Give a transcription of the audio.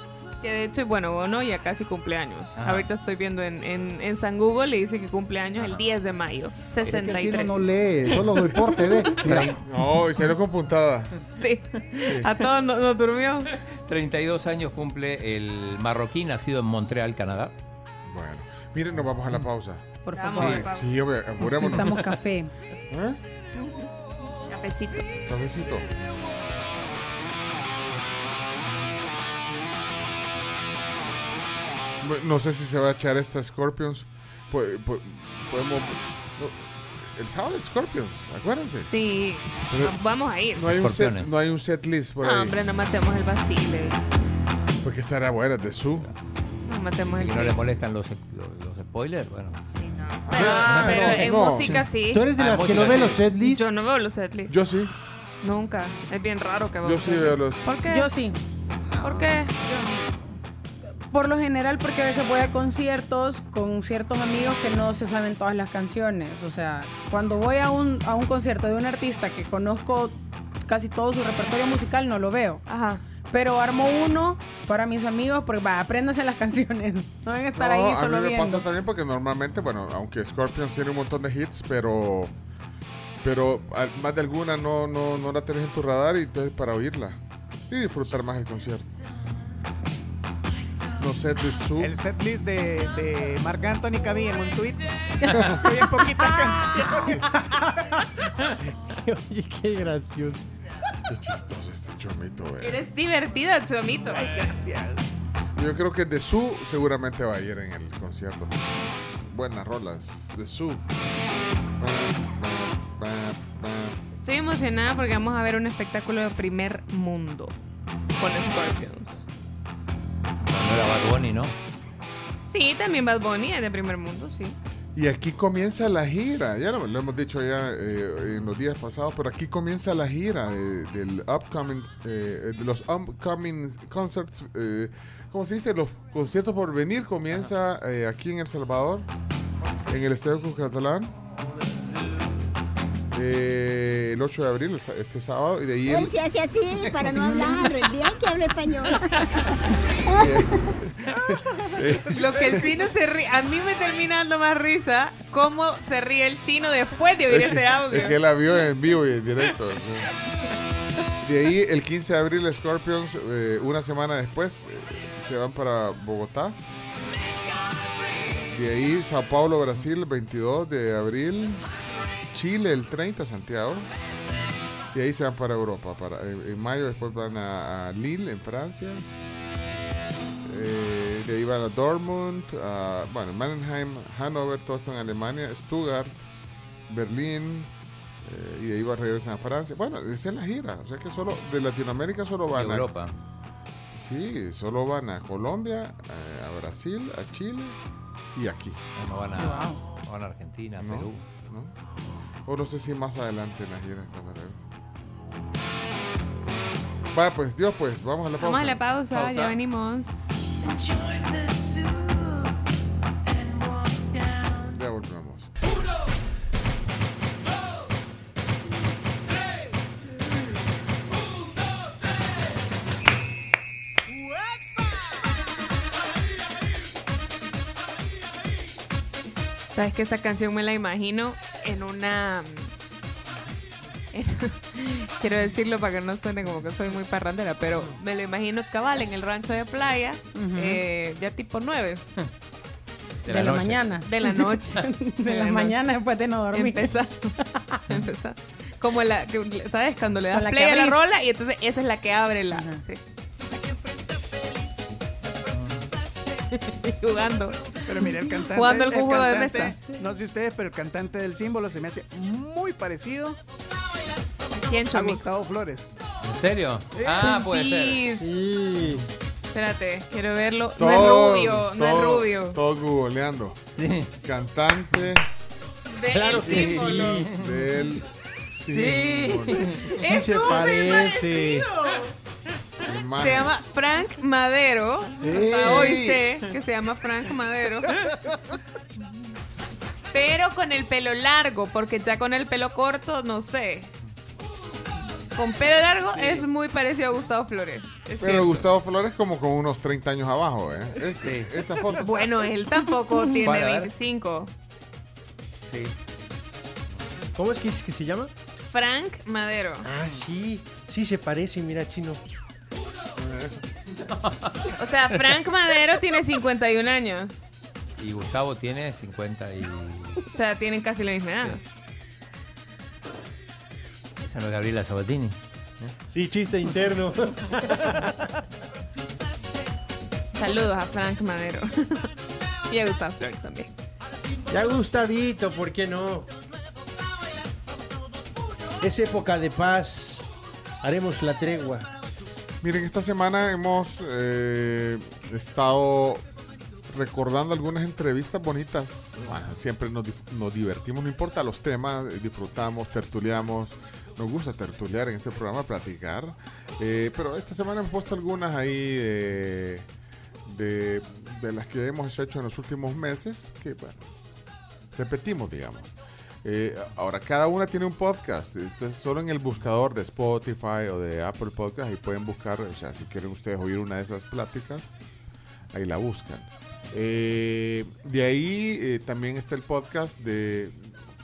Que de hecho, bueno, Bono ya casi cumpleaños. Ajá. Ahorita estoy viendo en, en, en San Google le dice que cumpleaños el 10 de mayo. El chino 63. no lee, solo ¿eh? deporte, ve. Mira. No, y salió con puntada. Sí. A todos nos, nos durmió. 32 años cumple el marroquí, nacido en Montreal, Canadá. Bueno, miren, nos vamos a la pausa. Por favor. Sí, sí, hombre, ¿Eh? apurémonos. Necesitamos café. Cafecito. Cafecito. Bu- No sé si se va a echar esta Scorpions. Pu- pu- podemos. no, el sábado es Scorpions, acuérdense. Sí. Pero- Vamos a ir. No hay, un set, no hay un set list por No, ahí. hombre, no matemos el vacile. Porque estará buena de su. No matemos Si el no le molestan los, los, los spoilers, bueno. Pero, Ah, pero no, en no. música sí. ¿Tú eres de Ah, las que música, no ve sí. los setlists? Yo no veo los setlists. Yo sí. Nunca. Es bien raro que veo Yo sí veo setlists. los. ¿Por qué? Yo sí. ¿Por qué? Por lo general, porque a veces voy a conciertos con ciertos amigos que no se saben todas las canciones. O sea, cuando voy a un, a un concierto de un artista que conozco casi todo su repertorio musical, no lo veo. Ajá. Pero armo uno para mis amigos, porque va, apréndanse las canciones. No van a estar No, ahí a solo mí me viendo. pasa también porque normalmente, bueno, aunque Scorpions tiene un montón de hits, pero pero al- más de alguna no, no, no la tenés en tu radar y entonces para oírla y disfrutar más el concierto. No sé de su. El setlist de, de Marc Anthony Camille en un tweet. Bien poquitas canciones. Oye, qué gracioso. Qué chistoso este chomito, eh. Eres divertido, chomito. Ay, gracias. Yo creo que de su seguramente va a ir en el concierto. Buenas rolas, de su. Estoy emocionada porque vamos a ver un espectáculo de primer mundo con Scorpions. No era Bad Bunny, ¿no? Sí, también Bad Bunny es de primer mundo, sí. Y aquí comienza la gira, ya lo, lo hemos dicho ya eh, en los días pasados, pero aquí comienza la gira de, del upcoming, eh, de los upcoming concerts, eh, ¿cómo se dice? Los conciertos por venir comienza eh, aquí en El Salvador, en el Estadio Catalán, eh, el 8 de abril, el sa- este sábado, y de ahí el, Él se hace así para no hablar, bien que habla español. eh, Lo que el chino se ríe, a mí me termina dando más risa cómo se ríe el chino después de oír Es que- este audio. Es que la vio en vivo y en directo. sí. De ahí, el 15 de abril, Scorpions, eh, una semana después, eh, se van para Bogotá. De ahí, Sao Paulo, Brasil, el 22 de abril. Chile, el 30, Santiago. Y ahí se van para Europa. Para, en, en mayo después van a, a Lille, en Francia. Eh, de ahí van a Dortmund, a, bueno, Mannheim, Hannover, todo esto en Alemania, Stuttgart, Berlín, eh, y de ahí va a regresar a Francia. Bueno, esa es la gira. O sea que solo de Latinoamérica solo van a Europa. Sí, solo van a Colombia, eh, a Brasil, a Chile y aquí. No van a, no van a Argentina, No, Perú. ¿no? O no sé si más adelante en la gira. cuando regrese. Va, pues, Dios, pues, vamos a la pausa. Vamos a la pausa, ya venimos. Ya volvemos. Sabes que esta canción me la imagino en una. en- Quiero decirlo para que no suene como que soy muy parrandera, pero me lo imagino cabal en el rancho de playa, Ujú. eh, ya tipo 9. De la, noche. mañana. De la noche. de, la, mañana después de no dormir. Empezar. empezar. Como la, que- ¿sabes? Cuando le das Con la que play a la abrís. rola y entonces esa es la que abre la. sí. Jugando. Pero mira, el cantante. Jugando el algún juego de cantante, mesa. No sé ustedes, pero el cantante del símbolo se me hace muy parecido ¿Quién, a Chomix? Gustavo Flores. ¿En serio? Ah, puede ser. Sentís. Espérate, quiero verlo. Todo- no es rubio, no es todo- rubio. Todo googleando. Cantante. Del Claro que símbolo. sí. Del Sí. símbolo. Sí se muy parece. Imagen. Se llama Frank Madero. Hasta ¡Ey! hoy sé que se llama Frank Madero. Pero con el pelo largo, porque ya con el pelo corto, no sé. Con pelo largo es muy parecido a Gustavo Flores. es Pero cierto. Gustavo Flores como con unos 30 años abajo, ¿eh? Este- Esta foto. Bueno, él tampoco Para tiene ver. 25. ¿Cómo es que, que se llama? Frank Madero. Ah, sí, sí se parece, mira, chino. O sea, Frank Madero tiene 51 años. Y Gustavo tiene 50 y... O sea, tienen casi la misma edad. Esa no es Gabriela Sabatini. Sí, chiste interno. Saludos a Frank Madero. y a Gustavo Flores también. Ya Gustavito, ¿por qué no? Es época de paz. Haremos la tregua. Miren, esta semana hemos eh, estado recordando algunas entrevistas bonitas. Bueno, siempre nos, dif- nos divertimos, no importa los temas, eh, disfrutamos, tertuleamos. Nos gusta tertulear en este programa, platicar. Eh, pero esta semana hemos puesto algunas ahí eh, de, de las que hemos hecho en los últimos meses, que bueno, repetimos, digamos. Eh, ahora, cada una tiene un podcast. Entonces, solo en el buscador de Spotify o de Apple Podcast, ahí pueden buscar, o sea, si quieren ustedes oír una de esas pláticas, ahí la buscan. Eh, de ahí eh, también está el podcast de,